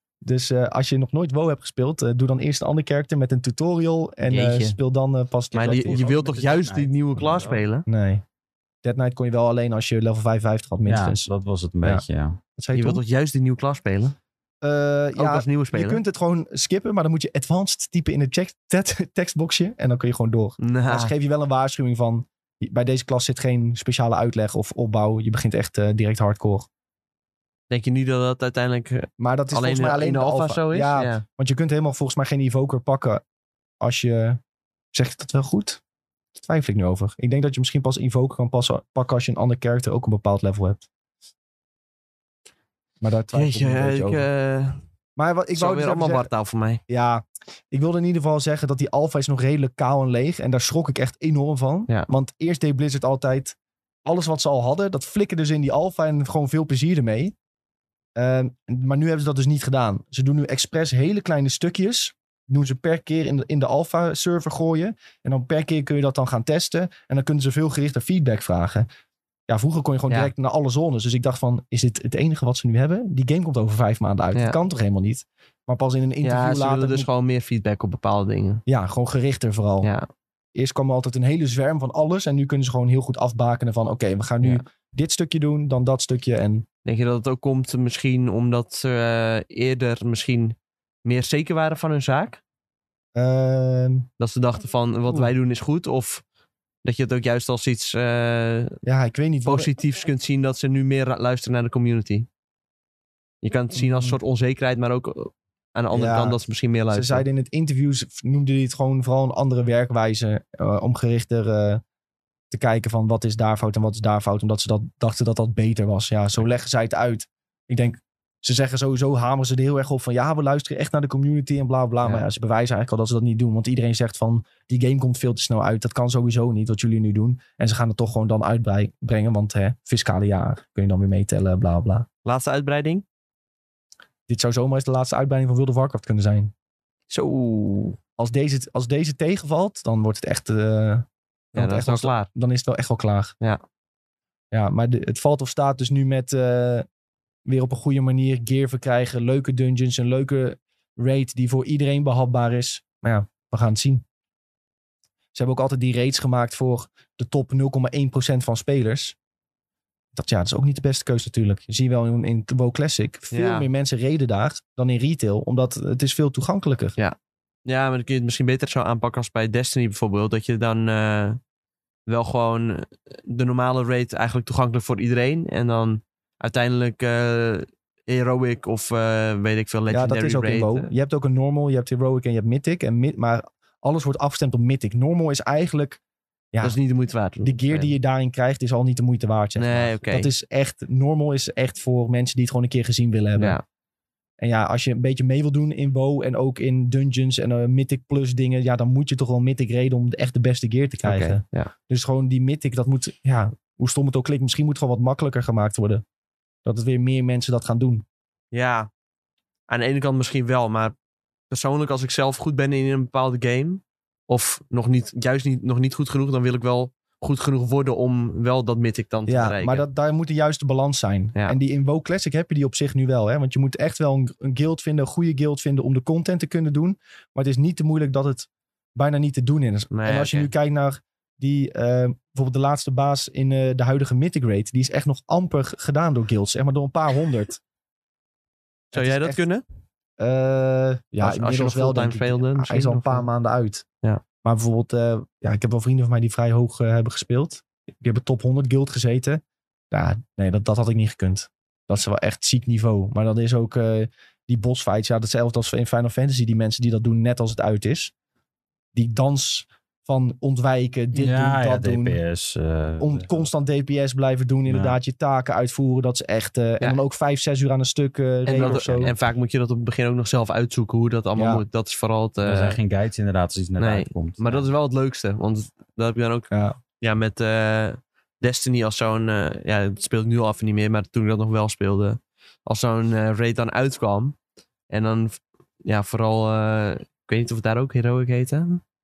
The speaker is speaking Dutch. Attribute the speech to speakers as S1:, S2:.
S1: Dus eh, als je nog nooit WoW hebt gespeeld, eh, doe dan eerst een ander character met een tutorial. En eh,
S2: Jeetje.
S1: speel dan eh, pas de
S2: Maar
S1: drag
S3: dat
S2: je,
S1: tier.
S3: is
S2: je
S3: ook
S2: wilt
S3: met
S2: toch
S3: de
S2: juist die
S3: snijden.
S2: nieuwe
S3: Ja.
S2: klas spelen?
S1: Nee. Dead Knight kon je wel alleen als je level 55 had minstens.
S3: Ja, dat was het een
S1: Ja.
S3: beetje, ja.
S1: Dat zei
S2: je
S1: je
S2: wilt
S1: toch?
S2: toch juist die Oh, nieuwe klas spelen?
S1: Eh,
S2: Ook
S1: ja,
S2: als nieuwe speler?
S1: Je kunt het gewoon skippen, maar dan moet je advanced typen in het check- te- tekstboxje. En dan kun je gewoon door.
S2: Nou,
S1: Dan geef je wel een waarschuwing van. Bij deze klas zit geen speciale uitleg of opbouw. Je begint echt eh, direct hardcore.
S2: denk je niet dat dat uiteindelijk eh,
S1: Maar dat is
S2: alleen,
S1: volgens mij alleen
S2: in de alfa
S1: alpha.
S2: zo is?
S1: Ja, want je kunt helemaal volgens mij geen evoker pakken als je... Zeg ik dat wel goed? Daar twijfel ik nu over. Ik denk dat je misschien pas evoker kan passen, pakken als je een ander character ook een bepaald level hebt. Maar daar twijfel
S2: Jeetje,
S1: ik een beetje
S2: ik,
S1: over.
S2: eh,
S1: Maar wat, ik
S2: zou
S1: wou dus
S2: weer
S1: even
S2: allemaal
S1: zeggen-
S2: wartaal voor mij.
S1: Ja, ik wilde in ieder geval zeggen dat die alpha is nog redelijk kaal en leeg. En daar schrok ik echt enorm van.
S2: Ja.
S1: Want eerst deed Blizzard altijd alles wat ze al hadden. Dat flikkerde ze in die alpha en gewoon veel plezier ermee. Ehm, maar nu hebben ze dat dus niet gedaan. Ze doen nu expres hele kleine stukjes. Doen ze per keer in de, in de alpha server gooien. En dan per keer kun je dat dan gaan testen. En dan kunnen ze veel gerichter feedback vragen. Ja, vroeger kon je gewoon
S2: Ja.
S1: direct naar alle zones. Dus ik dacht van, is dit het enige wat ze nu hebben? Die game komt over vijf maanden uit.
S2: Ja.
S1: Dat kan toch helemaal niet? Maar pas in een interview
S2: Ja,
S1: later...
S2: ze willen
S1: moet- Oh.
S2: dus gewoon meer feedback op bepaalde dingen.
S1: ja, gewoon gerichter vooral.
S2: Ja,
S1: Eerst kwam er altijd een hele zwerm van alles. En nu kunnen ze gewoon heel goed afbakenen van... oké, we gaan nu
S2: Ja.
S1: dit stukje doen, dan dat stukje. En
S2: Denk je dat het ook komt misschien omdat ze eh, eerder misschien meer zeker waren van hun zaak?
S1: ehm,
S2: Dat ze dachten van wat
S1: Oeh.
S2: wij doen is goed? Of dat je het ook juist als iets eh,
S1: ja, ik weet niet. wat-
S2: positiefs kunt zien dat ze nu meer ra- luisteren naar de community? Je kan het zien als een soort onzekerheid, maar ook eh, aan de andere
S1: Mm. Ja.
S2: kant dat ze misschien meer
S1: Ze
S2: luisteren.
S1: zeiden in het interview, ze v- noemde hij het gewoon vooral een andere werkwijze eh, om gerichter eh, te kijken van wat is daar fout en wat is daar fout. Omdat ze dat, dachten dat dat beter was. Ja, zo leggen zij het uit. Ik denk, ze zeggen sowieso, hameren ze er heel erg op van ja, we luisteren echt naar de community en bla bla.
S2: Ja.
S1: Maar ja, ze bewijzen eigenlijk al dat ze dat niet doen. Want iedereen zegt van, die game komt veel te snel uit. Dat kan sowieso niet, wat jullie nu doen. En ze gaan het toch gewoon dan uitbrengen, want hè, fiscale jaar kun je dan weer meetellen, bla bla.
S2: Laatste uitbreiding.
S1: Dit zou zomaar eens de laatste uitbreiding van World of Warcraft kunnen zijn.
S2: Zo.
S1: als deze, als deze tegenvalt, dan wordt het echt. eh, dan,
S2: Ja,
S1: wordt
S2: dat
S1: echt
S2: is
S1: wel
S2: wel
S1: sta-
S2: klaar.
S1: dan is het wel echt wel klaar.
S2: Ja.
S1: Ja, maar de- het valt of staat dus nu met eh, weer op een goede manier gear verkrijgen. Leuke dungeons, een leuke raid die voor iedereen behapbaar is. Maar ja, we gaan het zien. Ze hebben ook altijd die raids gemaakt voor de top 0,1% van spelers. Dat, ja, dat is ook niet de beste keuze natuurlijk. Je ziet wel in, in de WoW Classic veel
S2: Ja.
S1: meer mensen reden daar dan in retail. Omdat het is veel toegankelijker.
S2: Ja, maar dan kun je het misschien beter zo aanpakken als bij Destiny bijvoorbeeld. Dat je dan eh, wel gewoon eh, de normale rate eigenlijk toegankelijk voor iedereen. En dan uiteindelijk eh, heroic of eh, weet ik veel, legendary
S1: ja, dat is ook in
S2: rate. eh,
S1: WoW. Je hebt ook een normal, je hebt heroic en je hebt mythic. En mi- maar alles wordt afgestemd op mythic. Normal is eigenlijk... Ja,
S2: Dat is niet de moeite waard. eh.
S1: de gear die je daarin krijgt is al niet de moeite waard, zeg
S2: Nee,
S1: maar.
S2: oké.
S1: Dat is echt... Normal is echt voor mensen die het gewoon een keer gezien willen hebben.
S2: Ja,
S1: En ja, als je een beetje mee wil doen in WoW en ook in dungeons en eh, mythic plus dingen... Ja, dan moet je toch wel mythic reden om de- echt de beste gear te krijgen.
S2: oké, ja.
S1: Dus gewoon die mythic, dat moet... Ja, hoe stom het ook klinkt, misschien moet het gewoon wat makkelijker gemaakt worden. Dat het weer meer mensen dat gaan doen.
S2: ja, aan de ene kant misschien wel. Maar persoonlijk, als ik zelf goed ben in een bepaalde game. Of nog niet, juist niet, nog niet goed genoeg. Dan wil ik wel goed genoeg worden om wel dat mythic dan te
S1: Ja,
S2: bereiken.
S1: maar dat, daar moet de juiste balans zijn.
S2: Ja.
S1: En die in WoW Classic heb je die op zich nu wel. Hè? Want je moet echt wel een, een guild vinden, een goede guild vinden om de content te kunnen doen. Maar het is niet te moeilijk dat het bijna niet te doen is.
S2: Nee,
S1: en als je
S2: oké.
S1: nu kijkt naar die, eh, bijvoorbeeld de laatste baas in eh, de huidige Mythic Raid. Die is echt nog amper g- gedaan door guilds. Zeg maar door een paar honderd. Het
S2: Zou jij
S1: is
S2: dat
S1: echt-
S2: kunnen?
S1: Eh, ja,
S2: als je
S1: inmiddels
S2: nog
S1: wel,
S2: fulltime
S1: denk ik.
S2: speelde
S1: Hij is
S2: misschien,
S1: al een
S2: of,
S1: paar
S2: eh?
S1: maanden uit.
S2: Ja.
S1: Maar bijvoorbeeld, eh, ja, ik heb wel vrienden van mij die vrij hoog eh, hebben gespeeld. Die hebben top 100 guild gezeten. Ja, nee, dat, dat had ik niet gekund. Dat is wel echt ziek niveau. Maar dat is ook eh, die bossfights. Ja, datzelfde als in Final Fantasy. Die mensen die dat doen net als het uit is. Die dans van ontwijken, dit
S3: ja,
S1: doen,
S3: ja,
S1: dat doen
S3: DPS. eh,
S1: om constant DPS blijven doen. Inderdaad, je taken uitvoeren. Dat is echt. eh, En
S2: Ja.
S1: dan ook vijf, zes uur aan een stuk eh
S2: En,
S1: reden
S2: dat-
S1: of zo.
S2: en vaak moet je dat op het begin ook nog zelf uitzoeken hoe dat allemaal
S1: Ja.
S2: moet. Dat is vooral het. eh,
S3: er zijn geen guides inderdaad als iets naar
S2: nee,
S3: buiten komt.
S2: maar dat is wel het leukste. Want dat heb je dan ook
S1: Ja.
S2: ja, met eh, Destiny als zo'n. eh, ja, dat speelt nu al even niet meer, maar toen ik dat nog wel speelde. Als zo'n eh, raid dan uitkwam. En dan, ja, vooral. eh, ik weet niet of het daar ook heroic heette.